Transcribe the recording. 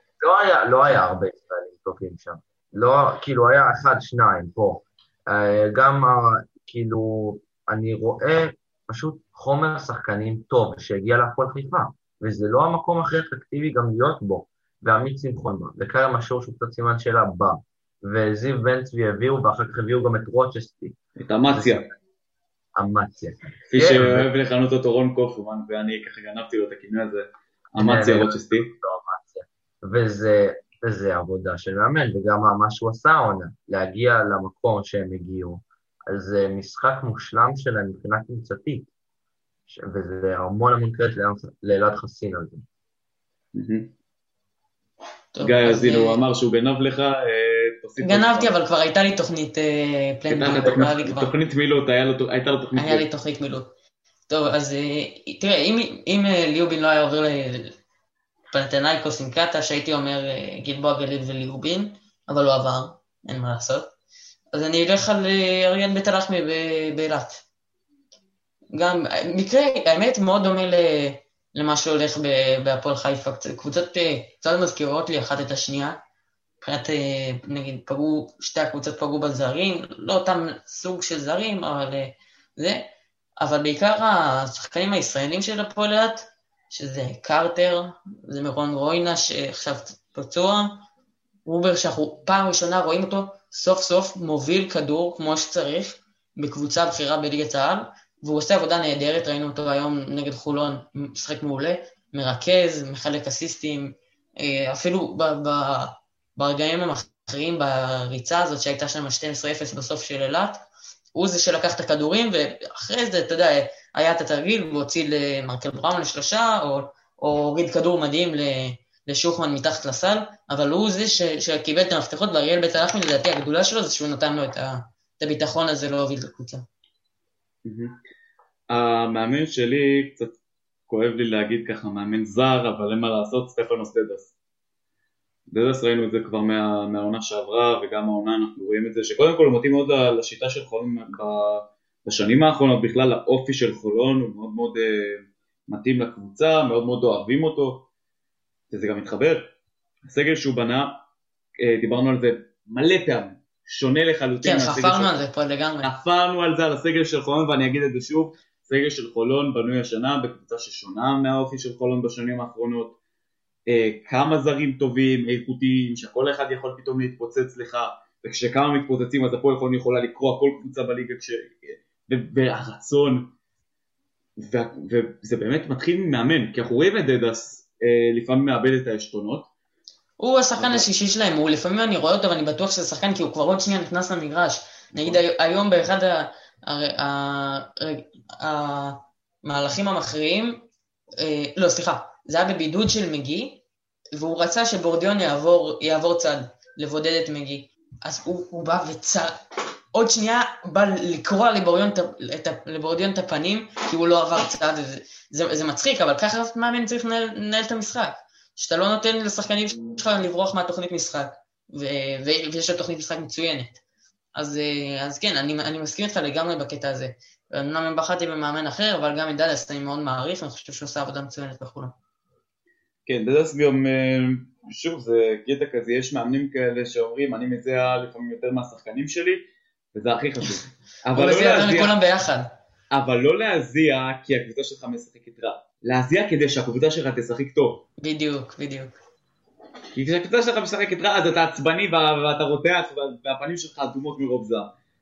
לא היה, לא היה הרבה ישראלים טובים שם. לא, כאילו היה אחד, שניים פה. אה, גם, ה- כאילו, אני רואה פשוט חומר שחקנים טוב שהגיע להפועל חיפה, וזה לא המקום הכי אטרקטיבי גם להיות בו. ועמית שמחון בא, וכרם אשור שהוא קצת סימן שאלה בא, וזיו בן צבי הביאו, ואחר כך הביאו גם את רוצ'סטי, את אמציה, אמציה. כפי כן, שאוהב לכנות אותו רון קופרמן, ואני ככה גנבתי לו את הכינוי הזה, אמציה כן. רוצ'סטי. לא אמציה. וזה, וזה עבודה של מאמן, וגם מה שהוא עשה העונה, להגיע למקום שהם הגיעו, אז זה משחק מושלם שלהם מבחינה קבוצתית. ש- וזה המון המון קרדיט לאלעד- חסין על זה. גיא אז, אזינו אה, אמר שהוא גנב לך, אה, תוסיף גנבתי. אבל כבר הייתה לי תוכנית אה, לך בי, תוכנית- מילוט, הייתה לו תוכנית היה לי תוכנית מילוט. טוב, אז אה, תראה, אם, אם אה, ליובין לא היה עובר לפנתנייקוס עם קטש, הייתי אומר אה, גלבוע גליל וליובין, אבל הוא עבר, אין מה לעשות. אז אני אלך על אה, אריאל בית הלחמי באילת. גם, מקרה, האמת, מאוד דומה למה שהולך בהפועל חיפה. קבוצות אה, קצת מזכירות לי אחת את השנייה. מבחינת, אה, נגיד, פגעו, שתי הקבוצות פגעו בזרים, לא אותם סוג של זרים, אבל אה, זה. אבל בעיקר השחקנים הישראלים של הפועל אילת, שזה קרטר, זה מירון רוינה שעכשיו פצוע, רובר שאנחנו פעם ראשונה רואים אותו סוף סוף מוביל כדור כמו שצריך בקבוצה בכירה בליגת העל, והוא עושה עבודה נהדרת, ראינו אותו היום נגד חולון, משחק מעולה, מרכז, מחלק אסיסטים, אה, אפילו ב- ב- ברגעים המכריעים בריצה הזאת שהייתה שם 12-0 בסוף של אילת, הוא זה שלקח את הכדורים, ואחרי זה, אתה יודע, היה את התרגיל, והוא הוציא למרקל בראון לשלושה, או, או הוריד כדור מדהים לשוחמן מתחת לסל, אבל הוא זה ש, שקיבל את המפתחות, ואריאל בית הלחמי, לדעתי הגדולה שלו זה שהוא נתן לו את, ה, את הביטחון הזה להוביל את הקבוצה. המאמן שלי, קצת כואב לי להגיד ככה מאמן זר, אבל אין מה לעשות, סטפנוס דדס. דדס ראינו את זה כבר מה, מהעונה שעברה, וגם העונה אנחנו רואים את זה, שקודם כל הוא מתאים מאוד לשיטה של חולון בשנים האחרונות, בכלל האופי של חולון הוא מאוד מאוד uh, מתאים לקבוצה, מאוד מאוד אוהבים אותו, וזה גם מתחבר. הסגל שהוא בנה, uh, דיברנו על זה מלא פעמים, שונה לחלוטין כן, חפרנו על זה פה לגמרי. עפרנו על זה, על הסגל של חולון, ואני אגיד את זה שוב, סגל של חולון בנוי השנה בקבוצה ששונה מהאופי של חולון בשנים האחרונות. אה, כמה זרים טובים, איכותיים, שכל אחד יכול פתאום להתפוצץ לך, וכשכמה מתפוצצים אז הפועל חולון יכולה לקרוע כל קבוצה בליגה, כש... ו- והרצון, וה- וזה באמת מתחיל ממאמן, כי אנחנו רואים את דדס אה, לפעמים מאבד את העשתונות, הוא השחקן השישי שלהם, הוא לפעמים אני רואה אותו ואני בטוח שזה שחקן כי הוא כבר עוד שנייה נכנס למגרש. נגיד הי- היום באחד המהלכים המכריעים, אה, לא סליחה, זה היה בבידוד של מגי, והוא רצה שבורדיון יעבור, יעבור צד, לבודד את מגי. אז הוא, הוא בא וצר, עוד שנייה בא לקרוע לבורדיון, את לבורדיון את הפנים, כי הוא לא עבר צד, זה, זה, זה מצחיק, אבל ככה מאמן צריך לנהל את המשחק. שאתה לא נותן לשחקנים שלך לברוח מהתוכנית משחק, ו- ו- ויש לו תוכנית משחק מצוינת. אז, אה, אז כן, אני, אני מסכים איתך לגמרי בקטע הזה. אמנם בחרתי במאמן אחר, אבל גם את דדס אני מאוד מעריך, ואני חושב שהוא עושה עבודה מצוינת בכולם. כן, דדס גם, אה, שוב, זה קטע כזה, יש מאמנים כאלה שאומרים, אני מזיע לפעמים יותר מהשחקנים שלי, וזה הכי חשוב. אבל אבל לא זה יותר להזיע, מכולם ביחד. אבל לא להזיע כי הקבוצה שלך משחקת רע. להזיע כדי שהקבוצה שלך תשחק טוב. בדיוק, בדיוק. כי כשהקבוצה שלך משחקת רע אז אתה עצבני ואתה רותח וה- והפנים שלך אדומות מרוב זעם.